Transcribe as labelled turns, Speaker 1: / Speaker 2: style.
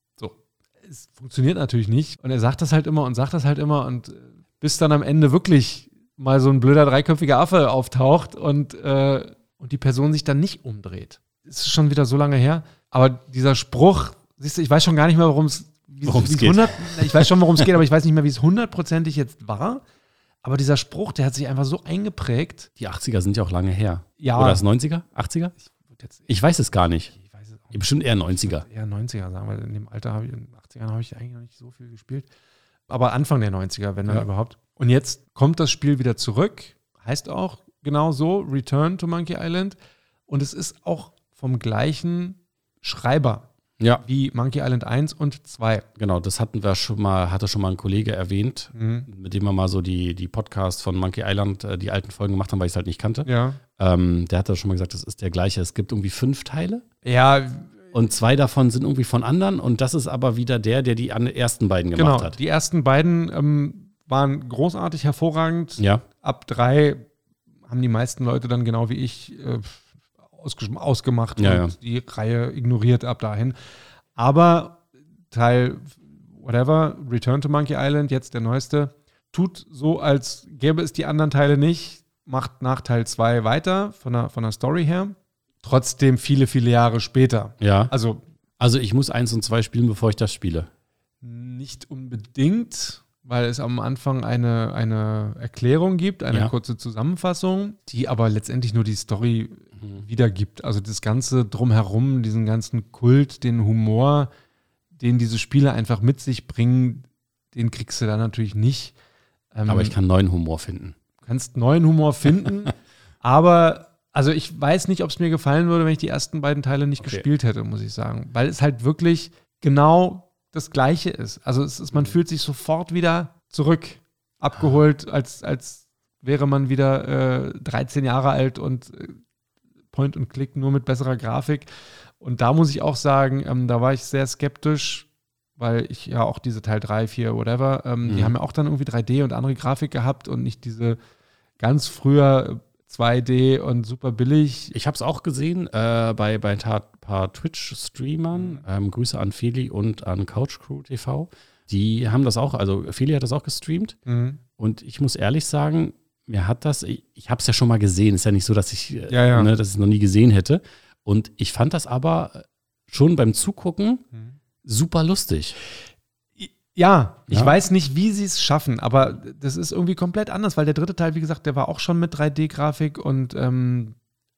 Speaker 1: So. Es funktioniert natürlich nicht. Und er sagt das halt immer und sagt das halt immer und äh, bis dann am Ende wirklich mal so ein blöder dreiköpfiger Affe auftaucht und, äh, und die Person sich dann nicht umdreht. Es ist schon wieder so lange her. Aber dieser Spruch, siehst du, ich weiß schon gar nicht mehr, worum es wie-
Speaker 2: Worum's
Speaker 1: wie es
Speaker 2: geht.
Speaker 1: 100 Ich weiß schon, worum es geht, aber ich weiß nicht mehr, wie es hundertprozentig jetzt war. Aber dieser Spruch, der hat sich einfach so eingeprägt.
Speaker 2: Die 80er sind ja auch lange her.
Speaker 1: Ja.
Speaker 2: Oder das 90er? 80er?
Speaker 1: Gut, jetzt-
Speaker 2: Ich weiß es gar nicht.
Speaker 1: Ich weiß es auch nicht.
Speaker 2: Bestimmt eher 90er.
Speaker 1: Eher 90er sagen, weil in dem Alter habe ich, in den 80ern habe ich eigentlich noch nicht so viel gespielt. Aber Anfang der 90er, wenn dann
Speaker 2: Ja.
Speaker 1: überhaupt. Und jetzt kommt das Spiel wieder zurück. Heißt auch genau so, Return to Monkey Island. Und es ist auch vom gleichen Schreiber
Speaker 2: Ja.
Speaker 1: wie Monkey Island 1 und 2.
Speaker 2: Genau, das hatten wir schon mal, hatte schon mal ein Kollege erwähnt,
Speaker 1: Mhm.
Speaker 2: mit dem wir mal so die, die Podcasts von Monkey Island, äh, die alten Folgen gemacht haben, weil ich es halt nicht kannte.
Speaker 1: Ja.
Speaker 2: Ähm, der hat da schon mal gesagt, das ist der gleiche. Es gibt irgendwie fünf Teile
Speaker 1: Ja,
Speaker 2: und zwei davon sind irgendwie von anderen und das ist aber wieder der, der die an, ersten beiden gemacht
Speaker 1: genau.
Speaker 2: hat.
Speaker 1: Die ersten beiden ähm, waren großartig, hervorragend.
Speaker 2: Ja,
Speaker 1: ab drei haben die meisten Leute dann genau wie ich äh, ausges- ausgemacht
Speaker 2: Ja,
Speaker 1: und
Speaker 2: ja.
Speaker 1: die Reihe ignoriert ab dahin. Aber Teil whatever, Return to Monkey Island, jetzt der neueste, tut so, als gäbe es die anderen Teile nicht, macht nach Teil 2 weiter von der, von der Story her. Trotzdem viele, viele Jahre später.
Speaker 2: ja.
Speaker 1: Also
Speaker 2: Also ich muss eins und zwei spielen, bevor ich das spiele.
Speaker 1: Nicht unbedingt, weil es am Anfang eine, eine Erklärung gibt, eine
Speaker 2: Ja.
Speaker 1: kurze Zusammenfassung, die aber letztendlich nur die Story
Speaker 2: Mhm.
Speaker 1: wiedergibt. Also das Ganze drumherum, diesen ganzen Kult, den Humor, den diese Spiele einfach mit sich bringen, den kriegst du da natürlich nicht. Ähm,
Speaker 2: Aber ich kann neuen Humor finden.
Speaker 1: Du kannst neuen Humor finden, aber also ich weiß nicht, ob es mir gefallen würde, wenn ich die ersten beiden Teile nicht
Speaker 2: Okay.
Speaker 1: gespielt hätte, muss ich sagen, weil es halt wirklich genau das Gleiche ist. Also es
Speaker 2: Mhm.
Speaker 1: ist, man fühlt sich sofort wieder zurück, abgeholt, als als wäre man wieder äh, 13 Jahre alt und äh, Point and Click, nur mit besserer Grafik. Und da muss ich auch sagen, ähm, da war ich sehr skeptisch, weil ich ja auch diese Teil 3, 4, whatever, ähm, die
Speaker 2: Mhm.
Speaker 1: haben ja auch dann irgendwie 3D und andere Grafik gehabt und nicht diese ganz früher 2D und super billig.
Speaker 2: Ich habe es auch gesehen äh, bei, bei ein paar, paar
Speaker 1: Mhm.
Speaker 2: Twitch-Streamern. Ähm, Grüße an Feli und an Couchcrew TV. Die haben das auch, also Feli hat das auch gestreamt.
Speaker 1: Mhm.
Speaker 2: Und ich muss ehrlich sagen, mir hat das, ich, ich habe es ja schon mal gesehen. Ist ja nicht so, dass ich äh,
Speaker 1: Ja, ja.
Speaker 2: Ne, dass ich es noch nie gesehen hätte. Und ich fand das aber schon beim Zugucken super lustig.
Speaker 1: Ja, ich
Speaker 2: Ja.
Speaker 1: weiß nicht, wie sie es schaffen, aber das ist irgendwie komplett anders, weil der dritte Teil, wie gesagt, der war auch schon mit 3D-Grafik und ähm,